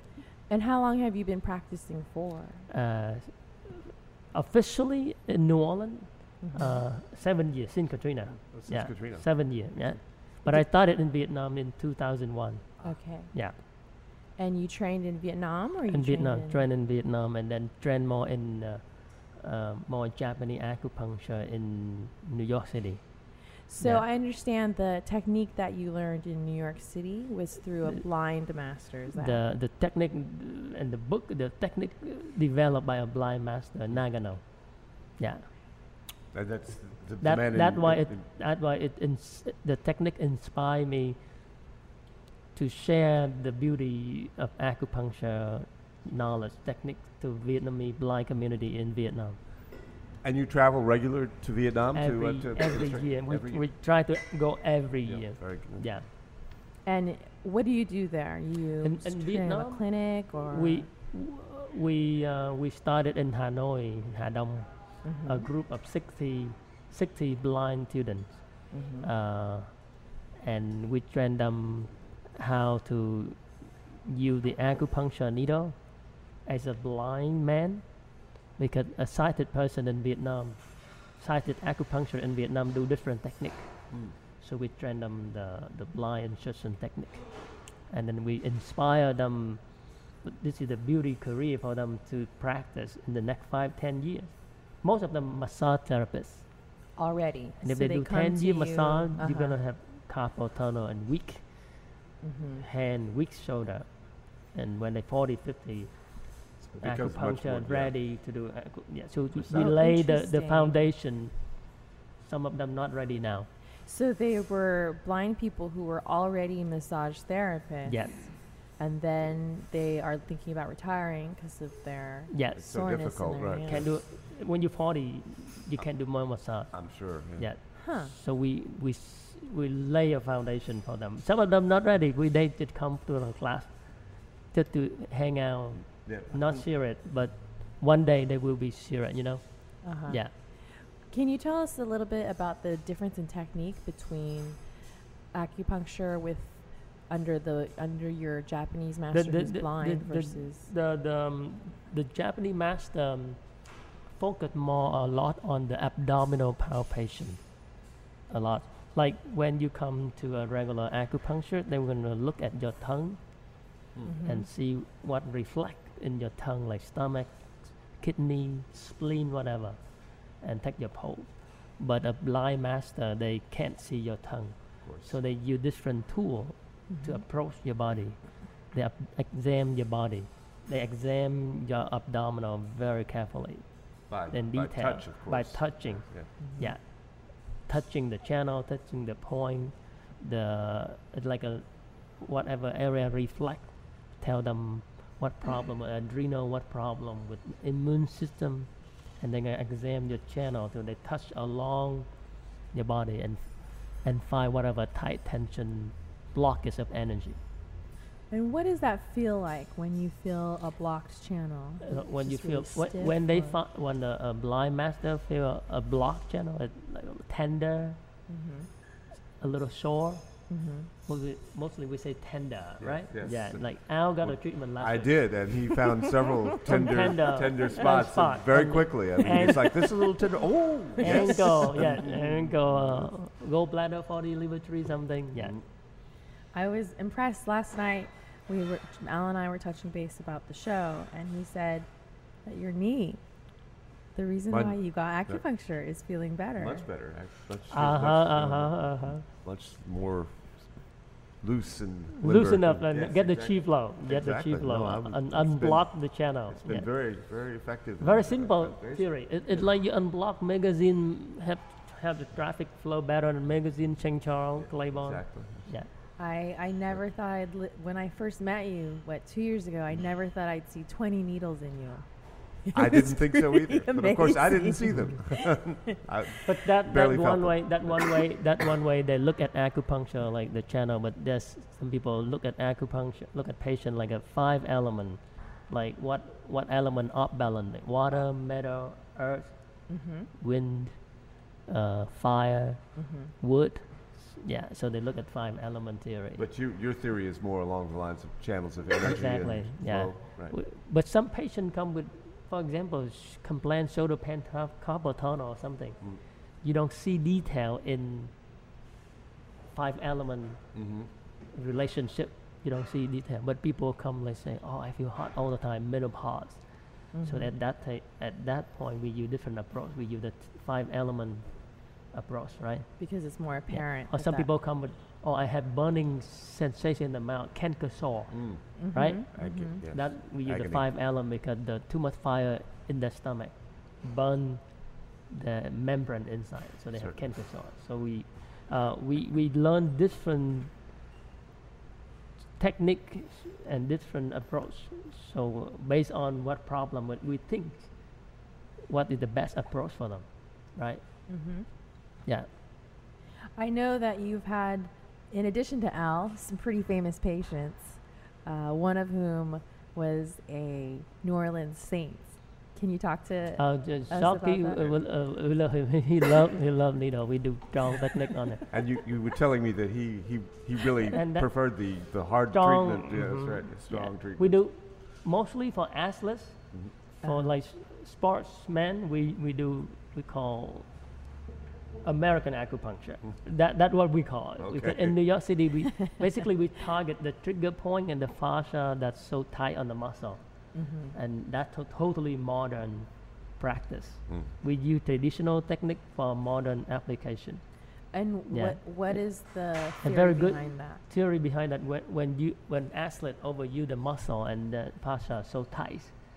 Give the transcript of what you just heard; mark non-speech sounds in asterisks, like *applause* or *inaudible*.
And how long have you been practicing for? uh, officially in New Orleans, Mm-hmm. uh, seven years since Katrina. Since yeah, Katrina. seven years. Yeah, but I started in Vietnam in 2001. Okay. Yeah, And you trained in Vietnam, or you in trained Vietnam, in- trained in Vietnam, and then trained more in uh, uh, more Japanese acupuncture in New York City. So yeah. I understand the technique that you learned in New York City was through a blind master. Is that The the technique and the book, the technique developed by a blind master Nagano. Yeah, And that's the, the that man that in, why in- it in- that why it ins- the technique inspired me to share the beauty of acupuncture knowledge technique to Vietnamese blind community in Vietnam. and you travel regular to Vietnam every to, uh, to *laughs* every instruct- year we, every we try to go every Yeah, year. very good. Yeah, and what do you do there? You In- in train a Vietnam, clinic, or we we uh, we started in Hanoi, Hà Đông, Mm-hmm. a group of 60, 60 blind students. Mm-hmm. uh, and we train them how to use the acupuncture needle as a blind man because a sighted person in Vietnam, sighted acupuncture in Vietnam do different technique. So we train them the, the blind insertion technique. And then we inspire them, this is the beauty career for them to practice in the next five, ten years. Most of them massage therapists. already? And if So they, do come 10 to year massage, uh-huh. you're going to have carpal tunnel and weak Mm-hmm. hand, weak shoulder. And when they're 40, 50, It becomes much more- acupuncture yeah. ready to do. Acu- yeah, so to- Massage. we Oh, lay the, the interesting. foundation. Some of them not ready now. So they were blind people who were already massage therapists. Yes. And then they are thinking about retiring because of their Yes. So soreness in difficult, their right. hands. Can do when you're 40, you can do more massage. I'm sure. Yeah. Huh. So we we s- we lay a foundation for them. Some of them not ready. We they did come to our class, just to hang out, Yeah. not serious, but one day they will be serious, you know? Uh-huh. Yeah. Can you tell us a little bit about the difference in technique between acupuncture with under the under your Japanese master who's blind the, versus the, the, um, the Japanese master um, focus more a lot on the abdominal palpation. A lot. Like when you come to a regular acupuncture, they're going to look at your tongue Mm-hmm. Mm-hmm. and see what reflect in your tongue, like stomach, kidney, spleen, whatever, and take your pulse. But a blind master, they can't see your tongue. So they use different tool Mm-hmm. to approach your body. They ab- examine your body. They examine your abdominal very carefully By, in by detail touch, of course. by touching. Yeah. Mm-hmm. Yeah, touching the channel, touching the point, the it's like a whatever area reflect. Tell them what problem with adrenal, what problem with immune system, and then I examine your channel till they touch along your body and and find whatever tight tension blockage of energy. And what does that feel like when you feel a blocked channel? Uh, when you Just feel really when, stiff when they or- find when a, a blind master feel a, a block channel it, like tender Mm-hmm. a little sore mostly, mostly we say tender Yes, right yes. yeah like al got a treatment last I *laughs* week. did, and he found several Some tender, tender- tender, tender spots spot, and very and- quickly. I mean, and- it's like this is a little tender. *laughs* Oh, yes. *laughs* ankle yeah ankle uh, gallbladder 40 liver tree something Mm. yeah I was impressed last night. We were Al and I were touching base about the show, and he said that your knee, the reason My- why you got yeah. acupuncture is feeling better. much better. act- Much, uh-huh much, uh-huh uh-huh much more loose and limber. loosen up and Yes, uh, get the exactly. chi flow get Exactly. the chi flow No, uh, I'm- and it's been- unblock the channel It's been yeah. very, very effective. Very and, uh, simple very theory. It, it's like you unblock magazine, have have the traffic flow better on magazine, Cheng Charles, Claiborne. Exactly. Yeah. I, I never thought I'd li- when I first met you, what two years ago, I never thought I'd see twenty needles in you. *laughs* I It didn't was think so pretty either. *laughs* But of course, I didn't amazing. see them. *laughs* I, But that, that Barely felt one it. way that one *laughs* way that one way they look at acupuncture like the channel, but there's some people look at acupuncture look at patient like a five element. Like what what element off balance? Like water, metal, earth, Mm-hmm, wind, uh, fire, wood. Yeah, so they look at five element theory. Mm-hmm. but you, your theory is more along the lines of channels of energy. Exactly. And Yeah. flow, Right. W- But some patient come with, for example, sh- complain shoulder pain, tar- carpal tunnel or something. You don't see detail in five element Mm-hmm, relationship. You don't see detail. But people come like say, "Oh, I feel hot all the time, menopause." mm-hmm. So Mm. at that ti- at that point, we use different approach. We use the t- five element approach, right? because it's more Yeah. apparent. Or that some that- people come with, "Oh, I have burning sensation in the mouth, canker sore," mm-hmm. Mm-hmm, right? I get- yes. Mm-hmm. That we use Agony. the five element because the too much fire in the stomach burn the membrane inside, so they have Certain. cancer cells. So we uh, we we learn different techniques and different approach. So based on what problem what we think, what is the best approach for them, right? Yeah. mm-hmm. I know that you've had, in addition to Al, some pretty famous patients, uh, one of whom was a New Orleans Saints. Can you talk to? Uh, the us Sharky, about uh, will, uh, will love him. he love he love needle. We do strong technique on it. And you, you were telling me that he, he, he really And that- preferred the, the hard Strong, treatment. Yeah, that's mhm. right. the Strong treatment. Mm-hmm. We do mostly for athletes, for like s- sportsmen. We we do we call American acupuncture. That that's what we call it. Mm-hmm. Because Okay. In New York City, we basically we target the trigger point and the fascia that's so tight on the muscle, mm-hmm. and that's a totally modern practice. Mm. We use traditional technique for modern application. And yeah. what what is the theory And very good. behind that? theory behind that when, when you when athlete over you the muscle and the fascia are so tight